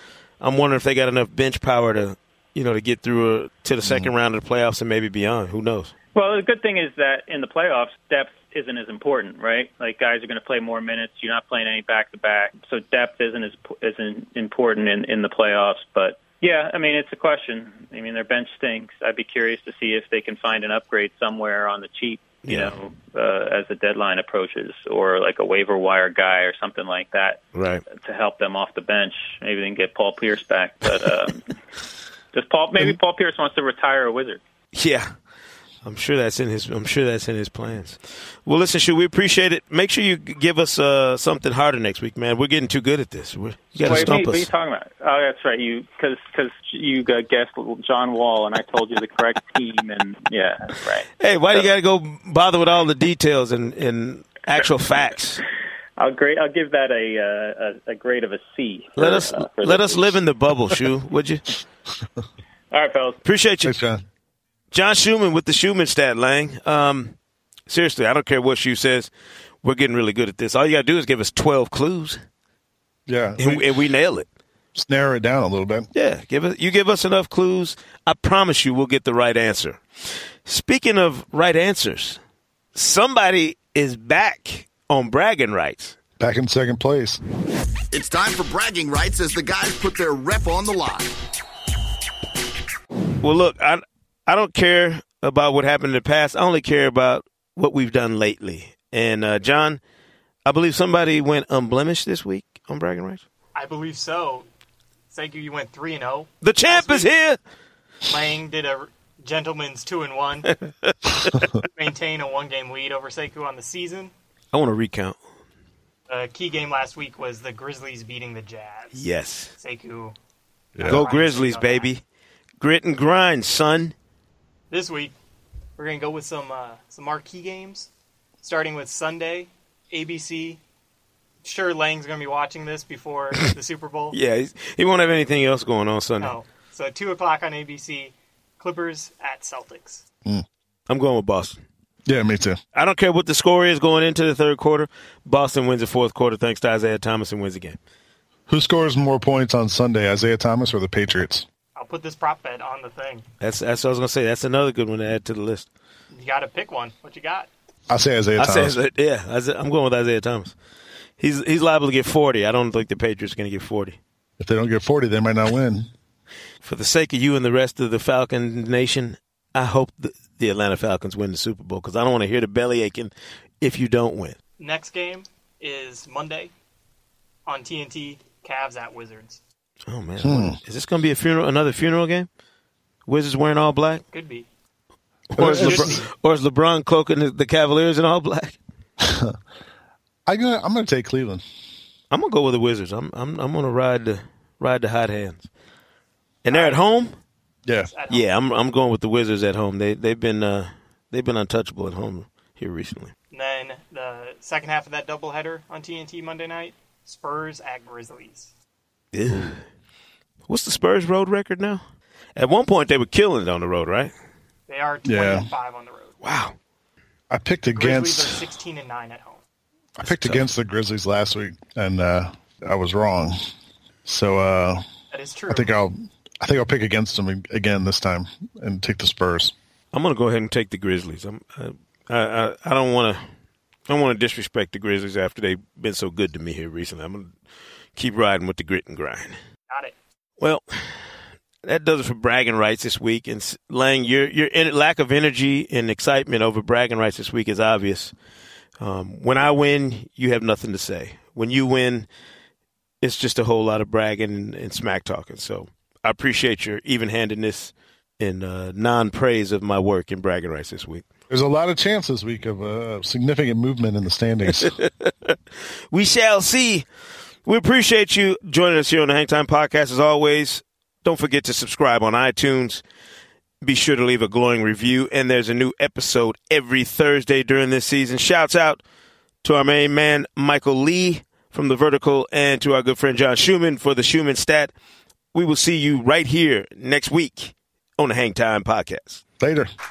I'm wondering if they got enough bench power to, you know, to get through a, to the 2nd mm-hmm. round of the playoffs and maybe beyond. Who knows? Well, the good thing is that in the playoffs, depth isn't as important, right? Like guys are going to play more minutes. You're not playing any back to back, so depth isn't as isn't important in in the playoffs. But yeah, I mean it's a question. I mean their bench stinks. I'd be curious to see if they can find an upgrade somewhere on the cheap, you Yeah. know, uh, as the deadline approaches, or like a waiver wire guy or something like that Right. to help them off the bench. Maybe they can get Paul Pierce back, but. Um, Just Paul, maybe Paul Pierce wants to retire a wizard. Yeah. I'm sure that's in his. I'm sure that's in his plans. Well, listen, should we appreciate it? Make sure you give us uh, something harder next week, man. We're getting too good at this. We're, you got to Wait, stump what are you talking about? Oh, that's right. You because because you uh, guessed John Wall, and I told you the correct team, and yeah, that's right. Hey, why do you got to go bother with all the details and, and actual facts? I'll grade. I'll give that a uh, a, a grade of a C. Let us uh, let us week. live in the bubble, Shu. Would you? All right, fellas. Appreciate you, Thanks, John. John Schuhmann with the Schuhmann stat, Lang. Um, seriously, I don't care what Shu says. We're getting really good at this. All you got to do is give us twelve clues, Yeah, and, and we nail it. just narrow it down a little bit. Yeah, give us you give us enough clues. I promise you, we'll get the right answer. Speaking of right answers, somebody is back on bragging rights. Back in second place. It's time for bragging rights as the guys put their rep on the line. Well, look, I I don't care about what happened in the past. I only care about what we've done lately. And uh, John, I believe somebody went unblemished this week on bragging rights. I believe so. Thank you. You went three and zero. The champ is here. Lang did a gentleman's two and one, maintain a one game lead over Sekou on the season. I want to recount. A key game last week was the Grizzlies beating the Jazz. Yes, Sekou. go Grizzlies, on that. baby. Grit and grind, son. This week, we're gonna go with some uh, some marquee games, starting with Sunday, ABC. Sure, Lang's gonna be watching this before the Super Bowl. Yeah, he's, he won't have anything else going on Sunday. No. So at two o'clock on ABC, Clippers at Celtics. I'm going with Boston. Yeah, me too. I don't care what the score is going into the third quarter. Boston wins the fourth quarter thanks to Isaiah Thomas and wins the game. Who scores more points on Sunday, Isaiah Thomas or the Patriots? I'll put this prop bet on the thing. That's that's what I was gonna say. That's another good one to add to the list. You got to pick one. What you got? I say Isaiah I Thomas. say, yeah, Isaiah- I'm going with Isaiah Thomas. He's he's liable to get 40. I don't think the Patriots are going to get 40. If they don't get 40, they might not win. For the sake of you and the rest of the Falcon Nation, I hope the, the Atlanta Falcons win the Super Bowl because I don't want to hear the belly aching if you don't win. Next game is Monday on TNT. Cavs at Wizards. Oh man, hmm. is this going to be a funeral? Another funeral game? Wizards wearing all black? Could be. Or is, LeBron, or is LeBron cloaking the, the Cavaliers in all black? I'm gonna I'm gonna take Cleveland. I'm gonna go with the Wizards. I'm I'm I'm gonna ride the ride the hot hands. And they're at home. Yeah, yeah. I'm I'm going with the Wizards at home. They they've been uh, they've been untouchable at home here recently. And then the second half of that doubleheader on TNT Monday night: Spurs at Grizzlies. Ew. What's the Spurs road record now? At one point, they were killing it on the road, right? They are 25 yeah. on the road. Wow. I picked against. Grizzlies are 16 and 9 at home. I picked against the Grizzlies last week, and uh, I was wrong. So uh, that is true. I think I'll I think I'll pick against them again this time and take the Spurs. I'm going to go ahead and take the Grizzlies. I'm, I I, I don't want to I don't want to disrespect the Grizzlies after they've been so good to me here recently. I'm going to keep riding with the grit and grind. Got it. Well, that does it for bragging rights this week. And Lang, your your lack of energy and excitement over bragging rights this week is obvious. Um, when I win, you have nothing to say. When you win, it's just a whole lot of bragging and, and smack talking. So I appreciate your even handedness and uh, non praise of my work in bragging rights this week. There's a lot of chance this week of a significant movement in the standings. we shall see. We appreciate you joining us here on the Hang Time Podcast as always. Don't forget to subscribe on iTunes. Be sure to leave a glowing review. And there's a new episode every Thursday during this season. Shouts out to our main man, Michael Lee from The Vertical, and to our good friend John Schuhmann for the Schuhmann Stat. We will see you right here next week on the Hang Time Podcast. Later.